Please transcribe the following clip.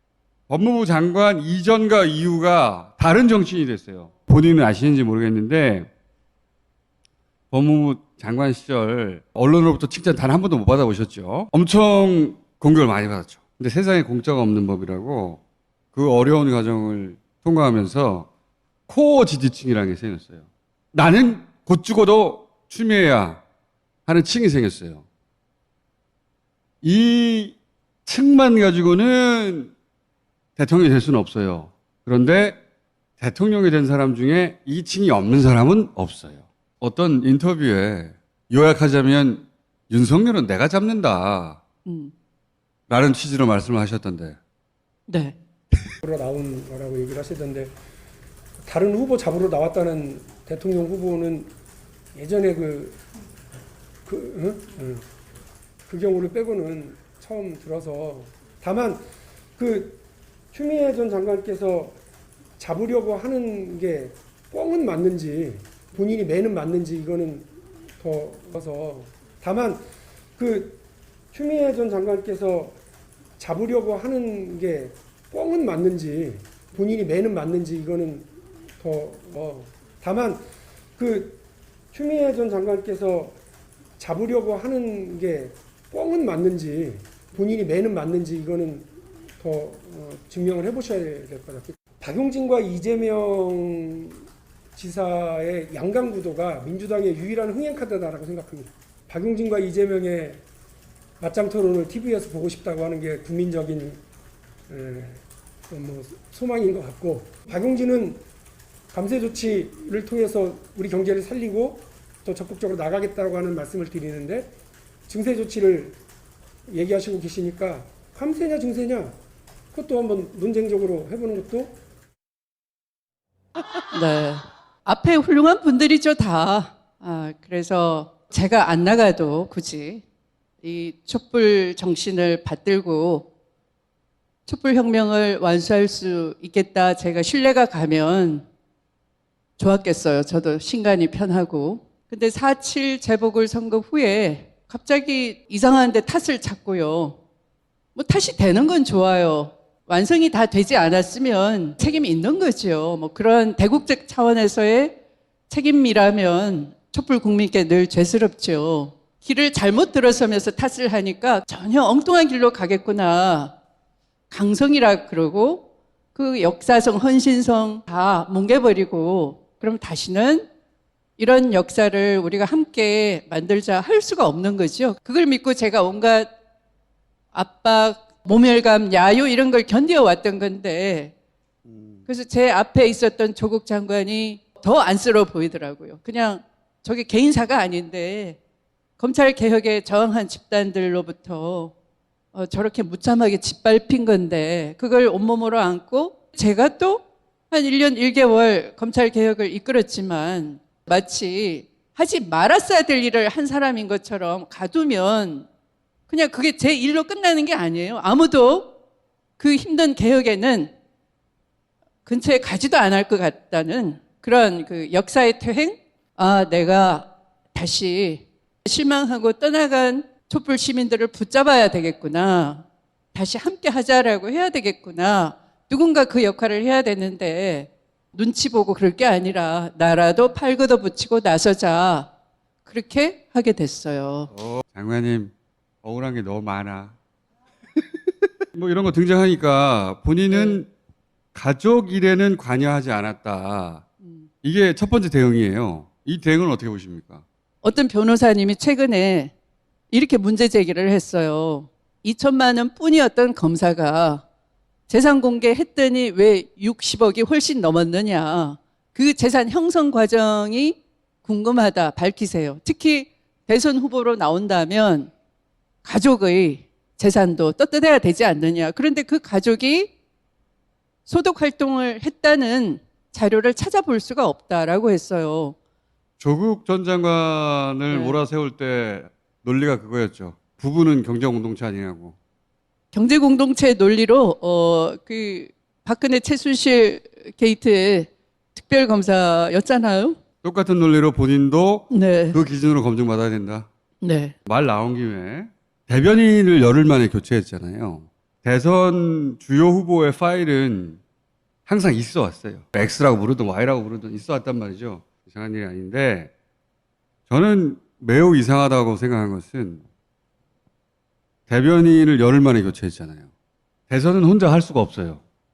법무부 장관 이전과 이후가 다른 정치인이 됐어요. 본인은 아시는지 모르겠는데 법무부 장관 시절 언론으로부터 칭찬 단 한 번도 못 받아보셨죠. 엄청 공격을 많이 받았죠. 근데 세상에 공짜가 없는 법이라고 그 어려운 과정을 통과하면서 코어 지지층이라는 게 생겼어요. 나는 곧 죽어도 추미애야 하는 층이 생겼어요. 이 층만 가지고는 대통령이 될 수는 없어요. 그런데 대통령이 된 사람 중에 이 층이 없는 사람은 없어요. 어떤 인터뷰에 요약하자면 윤석열은 내가 잡는다. 음. 라는 취지로 말씀을 하셨던데. 네. 으로 나온 거라고 얘기를 하시던데 다른 후보 잡으러 나왔다는 대통령 후보는 예전에 그, 그, 응? 응. 그 경우를 빼고는 처음 들어서 다만 그 추미애 전 장관께서 잡으려고 하는 게 뻥은 맞는지 본인이 매는 맞는지 이거는 더 어서 다만 그 추미애 전 장관께서 잡으려고 하는 게 뻥은 맞는지 본인이 매는 맞는지 이거는 더 어. 다만 그 추미애 전 장관께서 잡으려고 하는 게 뻥은 맞는지 본인이 매는 맞는지 이거는 더 어, 증명을 해보셔야 될 것 같아요. 박용진과 이재명 지사의 양강 구도가 민주당의 유일한 흥행 카드다라고 생각합니다. 박용진과 이재명의 맞짱 토론을 TV에서 보고 싶다고 하는 게 국민적인 뭐 소망인 것 같고 박용진은 감세 조치를 통해서 우리 경제를 살리고 더 적극적으로 나가겠다고 하는 말씀을 드리는데 증세 조치를 얘기하시고 계시니까 감세냐 증세냐 그것도 한번 논쟁적으로 해보는 것도 네. 앞에 훌륭한 분들이죠, 다. 아, 그래서 제가 안 나가도 굳이 이 촛불 정신을 받들고 촛불 혁명을 완수할 수 있겠다. 제가 신뢰가 가면 좋았겠어요. 저도 신간이 편하고. 근데 4.7 재보궐 선거 후에 갑자기 이상한 데 탓을 찾고요. 뭐 탓이 되는 건 좋아요. 완성이 다 되지 않았으면 책임이 있는 거죠. 뭐 그런 대국적 차원에서의 책임이라면 촛불 국민께 늘 죄스럽죠. 길을 잘못 들어서면서 탓을 하니까 전혀 엉뚱한 길로 가겠구나. 강성이라 그러고 그 역사성, 헌신성 다 뭉개버리고 그럼 다시는 이런 역사를 우리가 함께 만들자 할 수가 없는 거죠. 그걸 믿고 제가 온갖 압박, 모멸감, 야유 이런 걸 견뎌왔던 건데 그래서 제 앞에 있었던 조국 장관이 더 안쓰러워 보이더라고요. 그냥 저게 개인사가 아닌데 검찰 개혁에 저항한 집단들로부터 어, 저렇게 무참하게 짓밟힌 건데 그걸 온몸으로 안고 제가 또 한 1년 1개월 검찰 개혁을 이끌었지만 마치 하지 말았어야 될 일을 한 사람인 것처럼 가두면 그냥 그게 제 일로 끝나는 게 아니에요. 아무도 그 힘든 개혁에는 근처에 가지도 않을 것 같다는 그런 그 역사의 퇴행? 아, 내가 다시 실망하고 떠나간 촛불 시민들을 붙잡아야 되겠구나. 다시 함께 하자라고 해야 되겠구나. 누군가 그 역할을 해야 되는데 눈치 보고 그럴 게 아니라 나라도 팔 걷어 붙이고 나서자. 그렇게 하게 됐어요. 어, 장관님 억울한 게 너무 많아. 뭐 이런 거 등장하니까 본인은 가족 일에는 관여하지 않았다. 이게 첫 번째 대응이에요. 이 대응은 어떻게 보십니까? 어떤 변호사님이 최근에 이렇게 문제 제기를 했어요. 2천만 원 뿐이었던 검사가 재산 공개했더니 왜 60억이 훨씬 넘었느냐. 그 재산 형성 과정이 궁금하다. 밝히세요. 특히 대선 후보로 나온다면 가족의 재산도 떳떳해야 되지 않느냐. 그런데 그 가족이 소득 활동을 했다는 자료를 찾아볼 수가 없다라고 했어요. 조국 전 장관을 네. 몰아세울 때 논리가 그거였죠. 부부는 경제 공동체 아니냐고. 경제 공동체 논리로 어 그 박근혜 최순실 게이트의 특별 검사였잖아요. 똑같은 논리로 본인도 네. 그 기준으로 검증받아야 된다. 네. 말 나온 김에 대변인을 열흘 만에 교체했잖아요. 대선 주요 후보의 파일은 항상 있어 왔어요. X라고 부르든 Y라고 부르든 있어 왔단 말이죠. 이상한 일이 아닌데 저는 매우 이상하다고 생각한 것은 대변인을 열흘 만에 교체했잖아요. 대선은 혼자 할 수가 없어요.